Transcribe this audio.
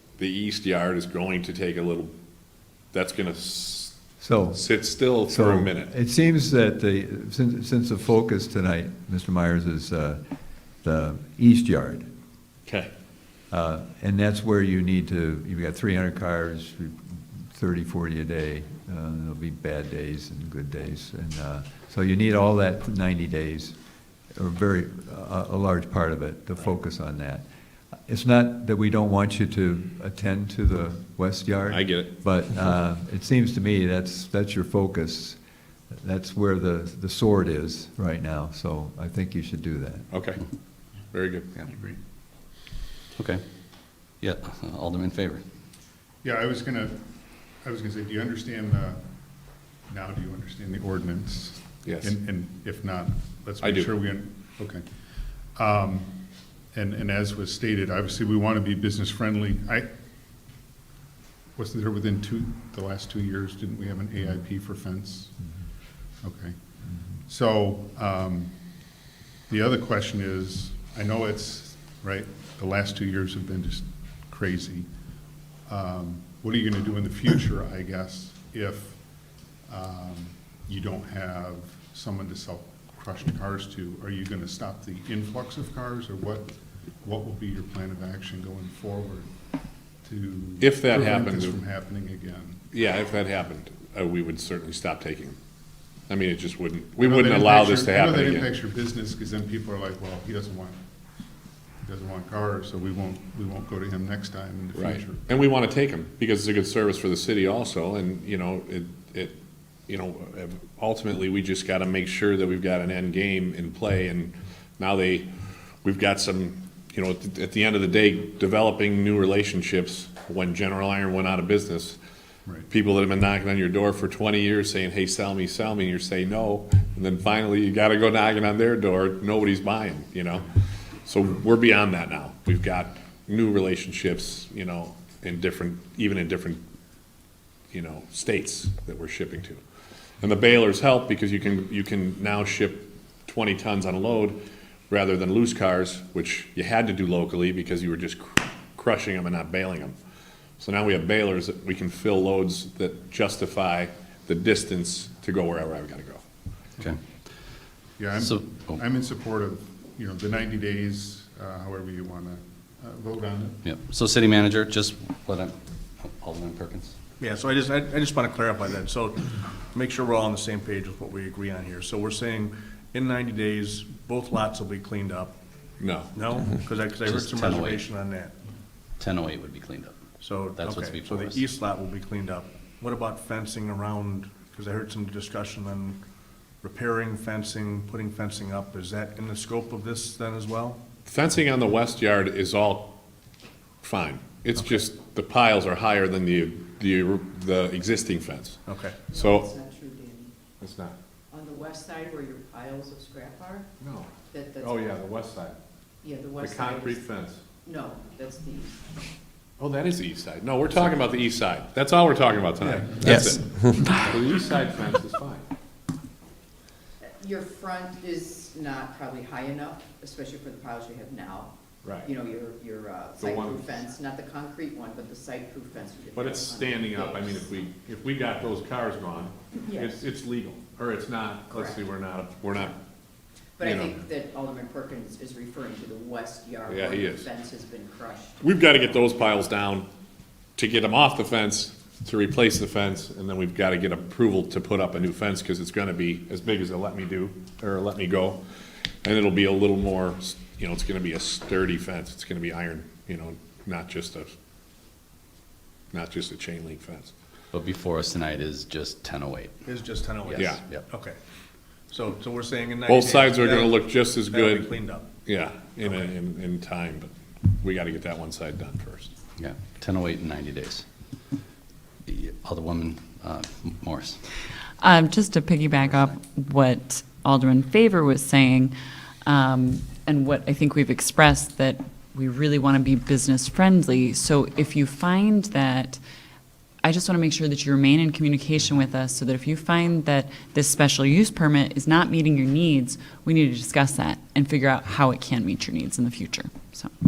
the east yard is going to take a little, that's gonna s- So. sit still for a so minute. It seems that the, since, since the focus tonight, Mr. Myers, is uh, the east yard, Okay. uh, and that's where you need to, you've got 300 cars, 30, 40 a day, uh, there'll be bad days and good days, and uh, so you need all that 90 days, or very, a a large part of it, to focus on that. It's not that we don't want you to attend to the west yard. I get it. But uh, it seems to me that's, that's your focus, that's where the, the sword is right now, so I think you should do that. Okay, very good. Yeah. Okay. Yeah, Alderman Faber. Yeah, I was gonna, I was gonna say, do you understand the, now do you understand the ordinance? Yes. And, and if not, let's I make do. sure we, un- okay. Um, and, and as was stated, obviously, we want to be business friendly. I, wasn't there within two, the last two years, didn't we have an AIP for fence? Mm-hmm. Okay. So, um, the other question is, I know it's, right, the last two years have been just crazy. Um, What are you going to do in the future, I guess, if um, you don't have someone to sell crushed cars to? Are you going to stop the influx of cars, or what, what will be your plan of action going forward to? If that Prevent happens- this from happening again? Yeah, if that happened, uh, we would certainly stop taking them. I mean, it just wouldn't, we I know wouldn't that allow impacts this to your- happen I know that again. impacts your business, because then people are like, well, he doesn't want, he doesn't want cars, so we won't, we won't go to him next time in the Right, future. and we want to take them, because it's a good service for the city also, and, you know, it, it, you know, ultimately, we just got to make sure that we've got an end game in play, and now they, we've got some, you know, at the- at the end of the day, developing new relationships, when General Iron went out of business, Right. people that have been knocking on your door for twenty years saying, hey, sell me, sell me, and you're saying no, and then finally, you got to go knocking on their door, nobody's buying, you know? So we're beyond that now. We've got new relationships, you know, in different, even in different, you know, states that we're shipping to. And the balers help because you can, you can now ship twenty tons on a load rather than loose cars, which you had to do locally because you were just cr- crushing them and not baling them. So now we have balers that we can fill loads that justify the distance to go wherever I've gotta go. Okay. Yeah, So- oh. I'm, I'm in support of, you know, the 90 days, uh, however you want to vote on it. Yep. So city manager, just let him, Alderman Perkins. Yeah, so I just, I I just want to clarify that, so make sure we're all on the same page with what we agree on here. So we're saying in 90 days, both lots will be cleaned up? No. No? Because I, because I heard Mm-hmm. Just some 10 away. reservation on that. 1008 would be cleaned up. So, That's what's okay, so before the us. east lot will be cleaned up. What about fencing around, because I heard some discussion on repairing fencing, putting fencing up. Is that in the scope of this then as well? Fencing on the west yard is all fine. It's just the piles are higher than the, the, the existing fence. Okay. So- That's not true, Danny. It's not. On the west side where your piles of scrap are, No. that, Oh, that's. west side, Yeah, the west side. is- fence. No, that's the east. Oh, that is the east side. No, we're talking about the east side. That's all we're talking about tonight. That's it. The east side fence is fine. Your front is not probably high enough, especially for the piles you have now. Right. You know, your, your uh, The one- site-proof fence, not the concrete one, but the site-proof fence. we did But have it's on standing up. I mean, if we, if we got those cars gone, it's, Yes. it's legal, or it's not, let's see, Correct. we're not, we're not, But I you know. think that Alderman Perkins is referring to the west yard. Yeah, where he the is. Fence has been crushed. we've got to get those piles down to get them off the fence, to replace the fence, and then we've got to get approval to put up a new fence, because it's going to be as big as a let me do, or let me go. And it'll be a little more, you know, it's going to be a sturdy fence. It's going to be iron, you know, not just a, not just a chain link fence. But before us tonight is just 1008. It's just 10 Yes, Yeah. Yep. Okay. So, so we're saying in 90 days. Both sides are going to that'll- look just as That'll be good, cleaned up. yeah, in, a- in, in time, but we got to get that one side done first. Yeah, 1008 in 90 days. The Alderwoman uh, Morris. Um, just to piggyback up what Alderman Favor was saying, um, and what I think we've expressed, that we really want to be business friendly. So if you find that, I just want to make sure that you remain in communication with us so that if you find that this special use permit is not meeting your needs, we need to discuss that and figure out how it can meet your needs in the future, so.